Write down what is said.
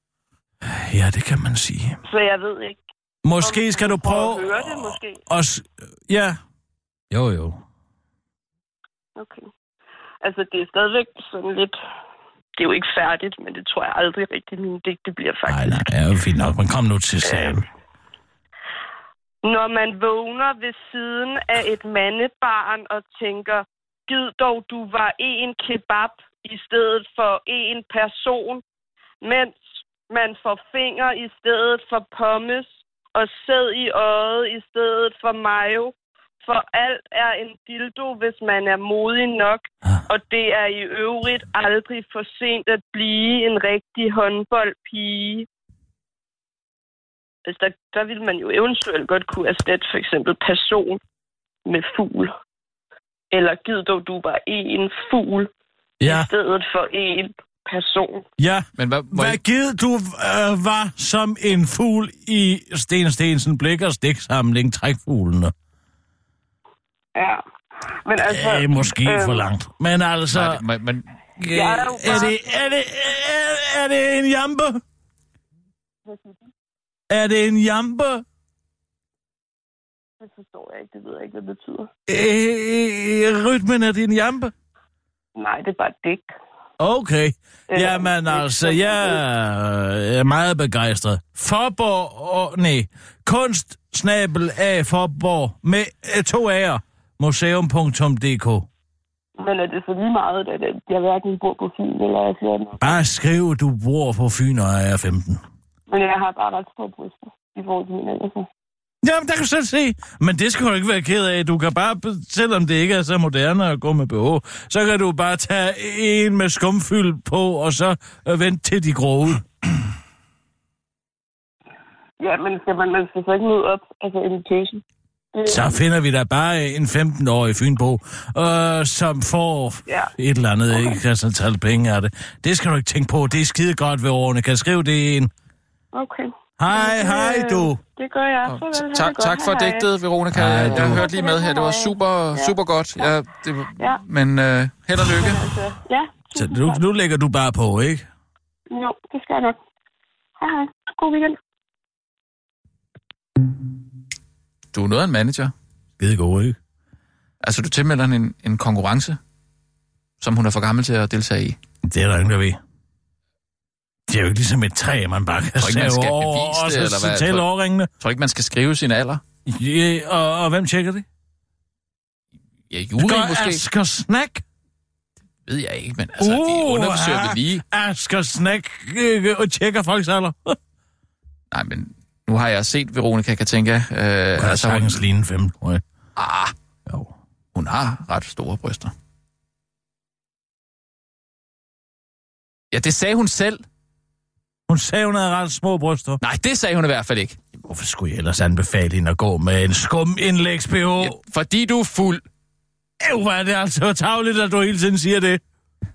Øh, Ja, det kan man sige. så jeg ved ikke. Måske om skal du prøve... at høre det, måske. Og, ja. Jo, jo. Okay. Altså, det er stadigvæk sådan lidt... Det er jo ikke færdigt, men det tror jeg aldrig rigtigt, mine digte bliver faktisk. Nej, nej, ja, fint nok. Men kom nu til sagen. Når man vågner ved siden af et mandebarn og tænker, gid dog du var en kebab i stedet for en person, mens man får finger i stedet for pommes og sæd i øjet i stedet for mayo. For alt er en dildo, hvis man er modig nok, og det er i øvrigt aldrig for sent at blive en rigtig håndboldpige. Altså, der, der ville man jo eventuelt godt kunne erstatte for eksempel person med fugl. Eller giv dog du bare en fugl ja. i Ja, stedet for en person. ja. Men hvad, må Hvad jeg, gider du øh, var som en fugl i Sten Stensen blik- og stiksamling Trækfuglen? Ja. Men altså... Det er Øh, måske for øhm, langt. Men altså... nej, det, men, men, Øh, Jeg er er, jo er, bare- det, er, det, er, er det en jampe? Er det en jampe? Det forstår jeg ikke. Det ved jeg ikke, hvad det betyder. Øh, rytmen er din jampe? Nej, det er bare et digt. Okay. Øh, Jamen det er altså, sådan, jeg øh, er meget begejstret. Forborg, og, nej, kunst, snabel af Forborg, med øh, to A'er, museum.dk. Men er det så lige meget, at at jeg hverken bor på Fyn eller er 14? Bare skriv, du bor på Fyn og er 15. Men jeg har bare ret store bryster i forhold til mine ellers. Jamen, der kan du selv se. Men det skal du ikke være ked af. Du kan bare, selvom det ikke er så moderne at gå med BH, så kan du bare tage en med skumfyld på, og så øh, vente til de grove. Ja, men skal man, man skal så ikke møde op, altså en person. Øh, Så finder vi da bare en 15-årig Fynbo, øh, som får Ja. et eller andet, ikke kan sådan tale penge af det. Det skal du ikke tænke på. Det er skide godt ved årene. Kan jeg skrive det ind? Okay. Hej, hej du. øh, Det gør jeg. Farvel, ha' det tak, godt. tak for Hej, hej. digtet, Veronica. Hej, Jeg, jeg du. hørte lige med her. Det var super, super godt. Ja, det, var- Ja. Men øh, held og lykke. Altså, ja, Så nu, nu lægger du bare på, ikke? jo, det skal jeg nok. Hej, hej. God weekend. Du er noget af en manager. Skide god, ikke? Altså, du tilmelder hende en, en konkurrence, som hun er for gammel til at deltage i. Jeg Det er der ingen, der ved. Det er jo ikke ligesom et træ, man bare kan Tror ikke, man sæve skal over, bevise og det, så eller hvad? Jeg tælle tror- overringene. tror ikke, man skal skrive sin alder. Ja, og, og hvem tjekker det? Ja, juri Gør altså, måske. Asger Snack? Det ved jeg ikke, men altså, uh, de undersøger det lige. Asger Snack øh, og tjekker folks alder. Nej, men nu har jeg set Veronica Katinka. Øh, altså, hun, sagtens ligne 15 år. ah, jo, hun har ret store bryster. Ja, det sagde hun selv. Hun sagde, hun havde ret små bryster. Nej, det sagde hun i hvert fald ikke. Hvorfor skulle jeg ellers anbefale hende at gå med en skum indlægs BH? Ja, fordi du er fuld. Øv, hvor er det altså tavligt, at du hele tiden siger det.